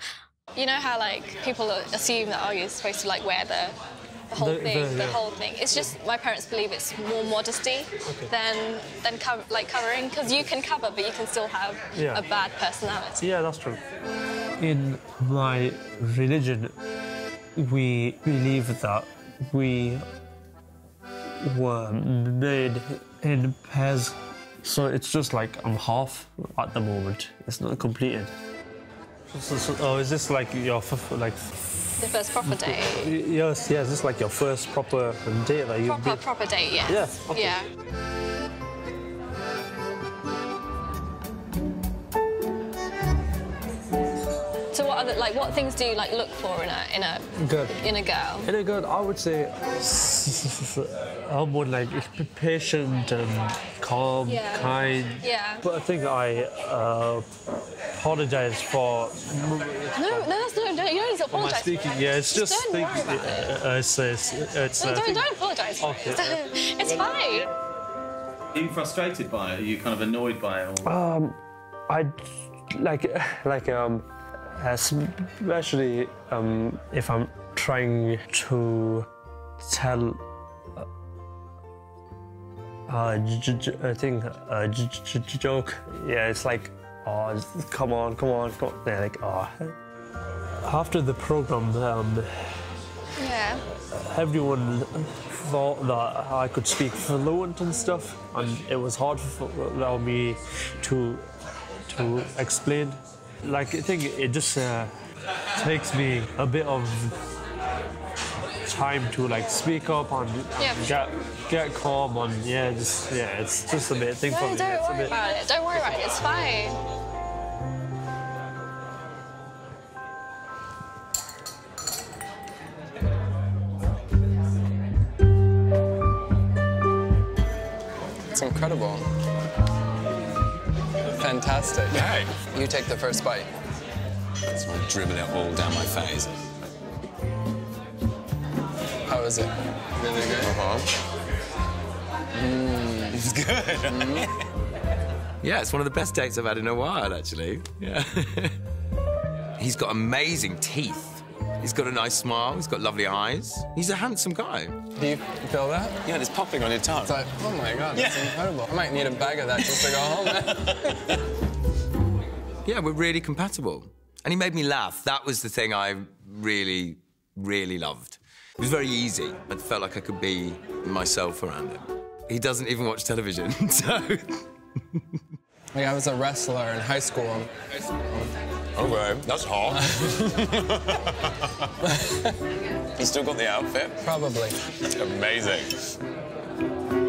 you know how like people assume that oh you're supposed to like wear the the whole The- thing, the- the, whole thing. It's just my parents believe it's more modesty than than cover, like covering because you can cover but you can still have Yeah. a bad personality. Yeah, that's true. In my religion, we believe that we were made in pairs. So it's just like I'm half at the moment. It's not completed. So, so- oh, is this like your f- like? The first proper date. Yes, yeah. Is this like your first proper date that you've Proper, been? proper date, yes. Yeah, okay. Yeah. Other like what things do you like look for in a in a Good. in a girl? In a girl, I would say I'm more like patient and calm, Yeah. kind. Yeah. But I think I uh, apologize for No, no, that's no, don't, you don't need to apologise. speaking. Yeah, it's just, don't think, worry about it. uh, it's, it's, it's No, uh, don't, think- don't apologise. Okay. it's fine. Are you frustrated by it? Are you kind of annoyed by it? Or... Um, I like like um, especially um, if I'm trying to tell. Uh, j- j- I think uh, j- joke. Yeah, it's like, oh, come on, come on, come on. Yeah, like, oh. After the program, um, Yeah. everyone thought that I could speak fluent and stuff, and it was hard for me to to explain. Like I think it just uh, takes me a bit of time to like speak up and Yeah, for get get calm and yeah, just yeah, it's just a bit thing for me. don't It's a worry bit- about it. Don't worry about it. It's fine. It's incredible. Fantastic. Hey. You take the first bite. So I dribble it all down my face. How is it? Really good? Uh-huh. Mm. It's good. Yeah, it's one of the best dates I've had in a while, actually. Yeah. He's got amazing teeth. He's got a nice smile. He's got lovely eyes. He's a handsome guy. Do you feel that? Yeah, it's popping on your tongue. It's like, oh my god, that's incredible. I might need a bag of that just to go home. Yeah, we're really compatible. And he made me laugh. That was the thing I really, really loved. It was very easy. I felt like I could be myself around him. He doesn't even watch television, so. like I was a wrestler in high school. Okay, that's hot. you still got the outfit? Probably. Amazing.